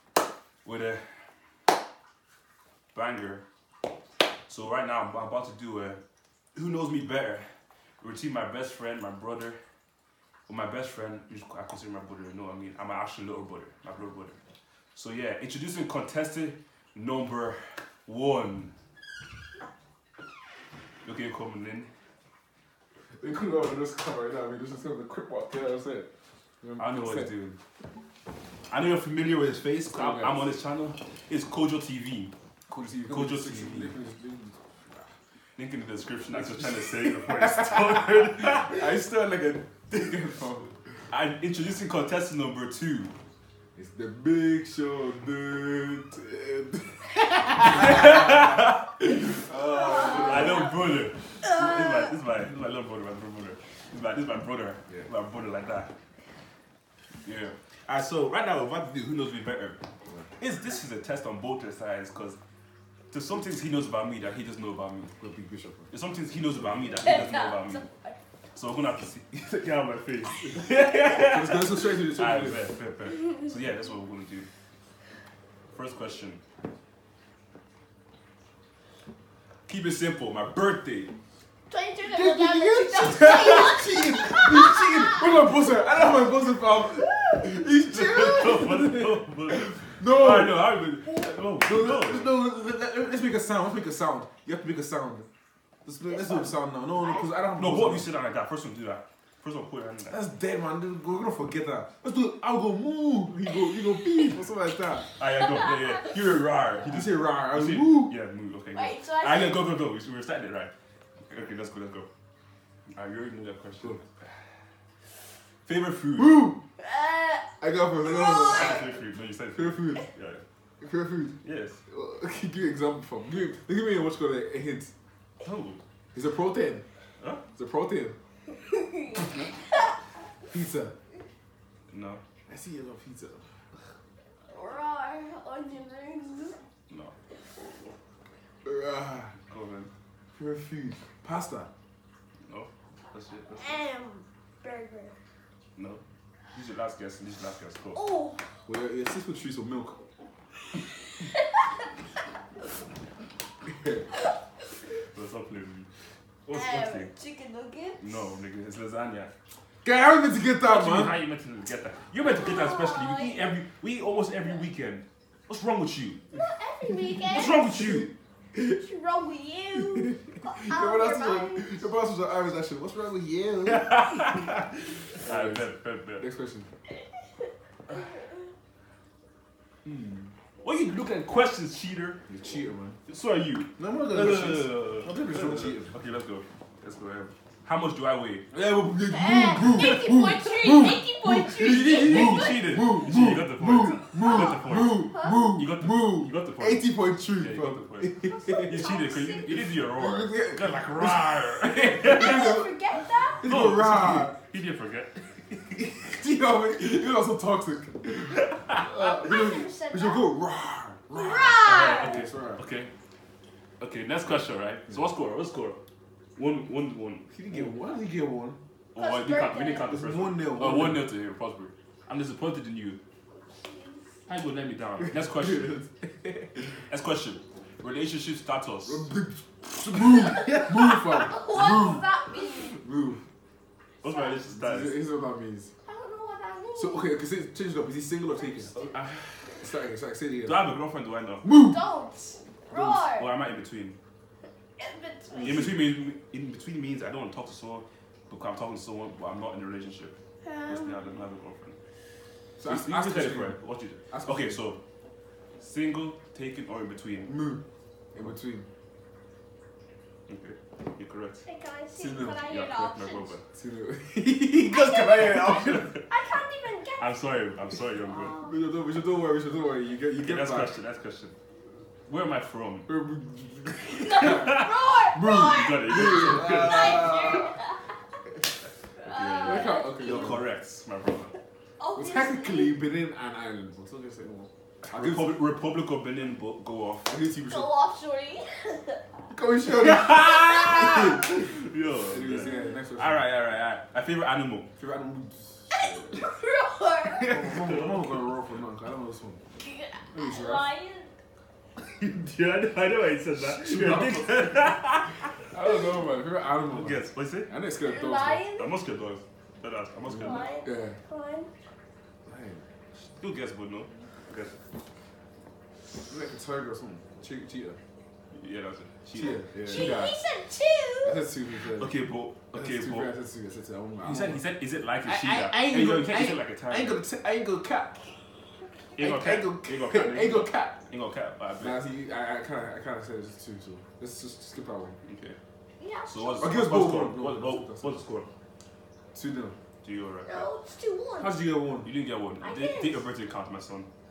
with a banger. So right now, I'm about to do a Who Knows Me Better. Routine my best friend, my brother. Well, my best friend, I consider my brother, you know what I mean? I'm my actual little brother, my little brother. So yeah, introducing contestant number one. Look at him coming in. They couldn't on this camera right now. I mean, this is a quick one. You know what I'm saying? I know what he's doing. I know you're familiar with his face. I'm, I'm on his channel. It's Kojo TV. Cool to see. Kojo in the- TV. link in the- Link in the description. I was just trying to say before I started. I still like a dick phone. I'm introducing contestant number two. It's the big show, dude. My little brother. This is my, this is my, this is my little brother, my little brother. This is my, this is my brother. Yeah. My brother like that. Yeah. Alright, so right now we're about to do Who Knows Me Better. Is this is a test on both their sides because there's some things he knows about me that he doesn't know about me. Go big bishop. There's some things he knows about me that he doesn't know about me. So we're gonna have to see. Get out of my face. Let's go, let's straight to the Alright, fair, fair, fair. So yeah, that's what we're gonna do. First question. Keep it simple. My birthday. 22 You cheating! You cheating! Where's my buzzer? I don't have my buzzer, fam. He's cheating! No! I know. I know. No, No, no. no, no, let- let- let's make a sound. Let's make a sound. You have to make a sound. Let's, let's do a sound now. No, no, because I don't have No, buzzer. what you sit down like that? First one do that. First one put your hand in that. That's dead, man. We're gonna forget that. Let's do. I'll go moo. You go, you go beep or something like that. Ah, yeah, go. Yeah, yeah. You're a rar. You say rar. I You was say- moo. Yeah, move. Okay. Go. Wait, so I I go, go, go, go. We we're starting it right. Okay, let's go, let's go. Alright, you already know that question. Go. Favorite food? Moo. Uh, I got first. I got first. Favorite food? No, you said Favorite food. food. Yeah. Favorite food. Yes. Give me an example from. Give me, give me what's called a, a hint. Oh. It's a protein. Huh? It's a protein. pizza. No. I see you love pizza. raw onion rings. No. Go then. Favorite food. Pasta. No. That's it. That's it. Um, burger. No. This is your last guess. This is your last guess. Go. Oh, Well, you're, you're six foot three, so milk. Let's not play with me. What's, what's um, it? chicken nuggets. No, nigga, it's lasagna. Guy, how meant to get that, What do you mean, man? How you meant to get that? You're meant to get that especially. We eat every, we eat almost every weekend. What's wrong with you? Not every weekend. What's wrong with you? What's wrong with you? Got Your out brother your was mind. your brother was an Irish accent. What's wrong with you? Alright, bet, bet, bet. Next question. Why you look at questions, cheater? You're a cheater, man. So are you. No, I'm not No, gonna no, go no, cheat. no, no, no. I'm just gonna cheat. Okay, let's go. Let's go. um, How much do I weigh? Yeah, well, you- move, 80.3, move, 80.3. You cheated. You got the point. You got the point. move, move, You got the, move. you got the point. Eighty point Yeah, two, you got the point. You cheated because you, you didn't do your roar. You got like rawr. Don't forget that. No, a. He didn't forget. You know what I mean? You're also toxic. Uh, we should- we should go rah, rah. Right. Okay, okay. Okay, next question, right? So what score? What score? One, one, one. He didn't get one. Why did he get one? Oh, I didn't count, we didn't count the It's first one one nil, Oh, one one nil. nil to him, Prosper. I'm disappointed in you. How you gonna let me down? Next question. Next question. Relationship status. Move, move, fam. What Move, does that mean? move. What's my relationship status? This is what that means. I don't know what that means. So okay, okay, say, change it up. Is he single or taken? Uh, Start again. Start. Say it do again. I have a girlfriend? Do I know? Move. Don't. Roar. Or am I in between? In In between. between means in between means I don't want to talk to someone because I'm talking to someone, but I'm not in a relationship. Basically, I Um, don't have a girlfriend. So You- ask, you ask just tell it, question. What you do? Ask Okay, so single, taken, or in between. Move. In between. Okay, you're correct. hey, can I see? Single. Can I You're hear the correct, my options? brother. Two. he does come out here. option. I can't even get. I'm sorry. I'm sorry, young bro. Oh. We should, don't, we should don't worry. We should don't worry. You get you Okay, get next back. question. Next question. Where am I from? Roar. You Roar. got it. You got it. Thank you. Yeah, Look how- okay, You're okay. correct, my brother. Well, technically, Benin and Ireland. I'm still gonna say more. I'll Republic, Republic of Benin, bo- go off. I'll give you Go should. off, shorty. Come and show me. Yo. Anyways, yeah. yeah, next question. All right, all right, all right. My favorite animal. Favorite animal? Roar. I'm not gonna roll for nothing. 'cause I don't know this one. Maybe giraffe. Lion. Yeah, I know, I know why you said that. You're a. I don't know, man. Favorite animal. Who gets? What's it? I know it's scared of dogs. Lion. I'm not scared of dogs. Dead ass. I'm not scared of dogs. Yeah. Lion. Lion. Still guess, but no. Guess. Like a tiger or something. Che- cheetah. Yeah, that's it. Cheetah. Yeah. He, he Cheetah. said I two. said two because. Okay, but okay, I said two, I but said two. I said two. I won't- I he said he said is it like a I- I- cheetah? I ain't Hey, yo, gonna- you can't I say ain't- like a I tiger. ain't gonna. T- I ain't gonna cap. Ain't gonna cap. Ain't gonna cap. Ain't gonna cap. Ain't gonna. I Nah, bet. see, I, I kind of, I kind of said just two, so let's just skip that one. Okay. Yeah. So what's I'll what's give us the both score? one. What, No, what, that's- what's the score? Two nil. Do you alright? No, it's two one. How did you get one? You didn't get one. I Date did. date of birth didn't count, my son.